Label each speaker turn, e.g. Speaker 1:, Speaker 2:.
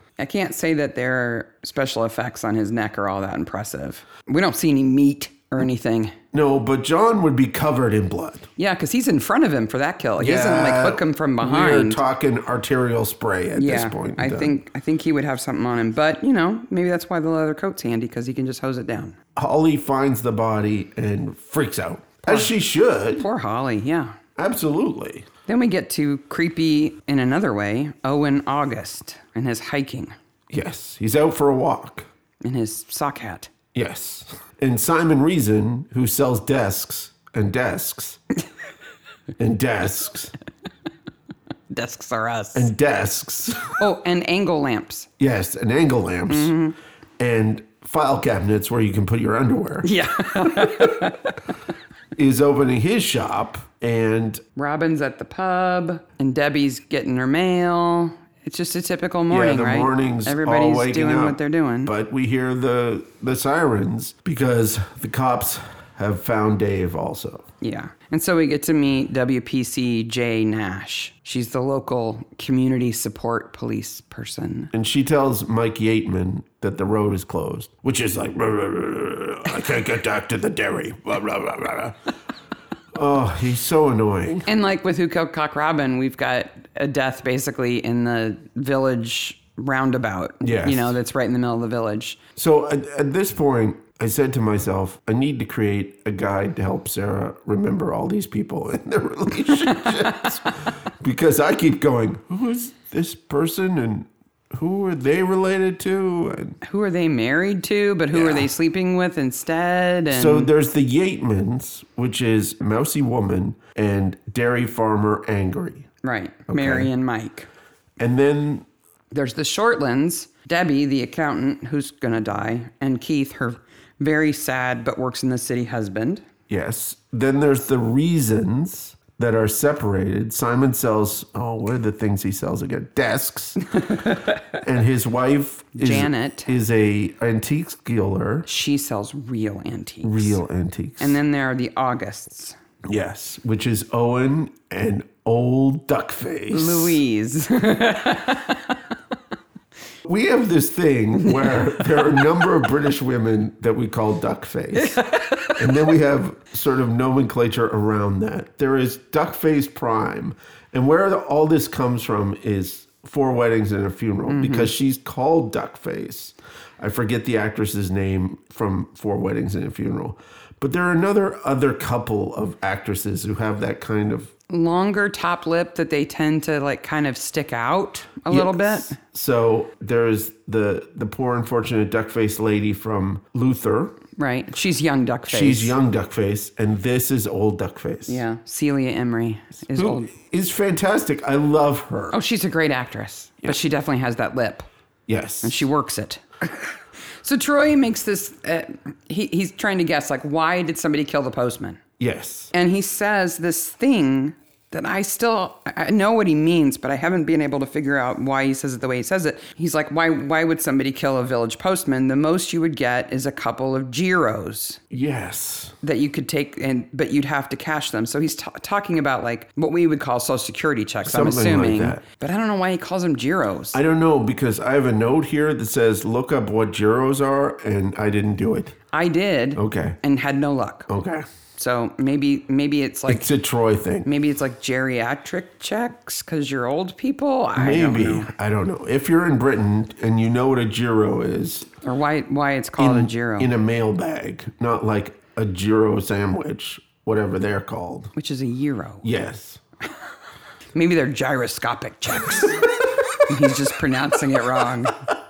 Speaker 1: I can't say that their special effects on his neck are all that impressive. We don't see any meat or anything.
Speaker 2: No, but John would be covered in blood.
Speaker 1: Yeah, because he's in front of him for that kill. He doesn't like hook him from
Speaker 2: We're
Speaker 1: behind.
Speaker 2: talking arterial spray at
Speaker 1: yeah,
Speaker 2: this point.
Speaker 1: I think I think he would have something on him, but you know maybe that's why the leather coat's handy because he can just hose it down.
Speaker 2: Holly finds the body and freaks out, as she should.
Speaker 1: Poor Holly. Yeah,
Speaker 2: Absolutely.
Speaker 1: Then we get to creepy in another way Owen August and his hiking
Speaker 2: Yes. He's out for a walk.
Speaker 1: and his sock hat.
Speaker 2: Yes. And Simon Reason, who sells desks and desks and desks
Speaker 1: Desks are us.
Speaker 2: and desks.
Speaker 1: oh, and angle lamps.
Speaker 2: Yes, and angle lamps and file cabinets where you can put your underwear
Speaker 1: Yeah.
Speaker 2: is opening his shop and
Speaker 1: Robin's at the pub and Debbie's getting her mail. It's just a typical morning,
Speaker 2: yeah, the
Speaker 1: right?
Speaker 2: mornings
Speaker 1: Everybody's
Speaker 2: all waking
Speaker 1: doing
Speaker 2: up,
Speaker 1: what they're doing.
Speaker 2: But we hear the the sirens because the cops have found Dave also.
Speaker 1: yeah. And so we get to meet WPC Jay Nash. She's the local community support police person.
Speaker 2: And she tells Mike Yateman that the road is closed, which is like, "Rah, rah, rah, rah, I can't get back to the dairy. Rah, rah, rah, rah, rah." oh, he's so annoying.
Speaker 1: And like with Who Killed Cock Robin, we've got a death basically in the village roundabout.
Speaker 2: Yes.
Speaker 1: You know, that's right in the middle of the village.
Speaker 2: So at, at this point, I said to myself, I need to create a guide to help Sarah remember all these people and their relationships because I keep going, who is this person and who are they related to? And
Speaker 1: Who are they married to? But who are
Speaker 2: Yeah.
Speaker 1: they sleeping with instead? And
Speaker 2: So there's the Yatemans, which is Mousy Woman and Dairy Farmer Angry.
Speaker 1: right, Mary and Mike.
Speaker 2: And then,
Speaker 1: There's the Shortlands, Debbie, the accountant, who's gonna die, and Keith, her very sad but works in the city husband.
Speaker 2: yes, then there's the reasons that are separated. Simon sells, oh, what are the things he sells again? Desks. and his wife, is,
Speaker 1: Janet.
Speaker 2: is a antiques dealer,
Speaker 1: She sells real antiques.
Speaker 2: real antiques.
Speaker 1: And then there are the Augusts,
Speaker 2: yes, which is Owen and Old Duckface.
Speaker 1: Louise.
Speaker 2: We have this thing where there are a number of British women that we call duckface. And then we have sort of nomenclature around that. There is duckface prime. And where the- all this comes from is Four Weddings and a Funeral because she's called duckface. I forget the actress's name from Four Weddings and a Funeral. But there are another other couple of actresses who have that kind of
Speaker 1: Longer top lip that they tend to like kind of stick out a little bit.
Speaker 2: Yes. So there's the the poor unfortunate duckface lady from Luther.
Speaker 1: Right. She's young duckface.
Speaker 2: She's young duckface, and this is old duckface.
Speaker 1: Yeah. Celia Emery is
Speaker 2: Who
Speaker 1: old.
Speaker 2: is fantastic. I love her.
Speaker 1: Oh, she's a great actress, but she definitely has that lip.
Speaker 2: Yes.
Speaker 1: She works it. so Troy makes this. Uh, he, he's trying to guess like, why did somebody kill the postman?
Speaker 2: yes.
Speaker 1: And he says this thing that I still I I know what he means, but I haven't been able to figure out why he says it the way he says it. He's like, why why would somebody kill a village postman? The most you would get is a couple of giros
Speaker 2: Yes.
Speaker 1: that you could take and but you'd have to cash them so he's t- talking about like what we would call social security checks i'm
Speaker 2: Something like
Speaker 1: assuming
Speaker 2: that.
Speaker 1: but i don't know why he calls them giros
Speaker 2: I don't know because I have a note here that says look up what gyros are, and I didn't do it.
Speaker 1: i did
Speaker 2: Okay.
Speaker 1: and had no luck
Speaker 2: Okay.
Speaker 1: so maybe maybe it's like
Speaker 2: It's a Troy thing.
Speaker 1: maybe it's like geriatric checks because you're old people i don't
Speaker 2: Maybe.
Speaker 1: know
Speaker 2: I don't know. If you're in Britain and you know what a gyro is,
Speaker 1: or why why it's called a giro
Speaker 2: in a mailbag, not like a gyro sandwich, whatever they're called.
Speaker 1: which is a euro
Speaker 2: Yes.
Speaker 1: maybe they're gyroscopic checks And he's just pronouncing it wrong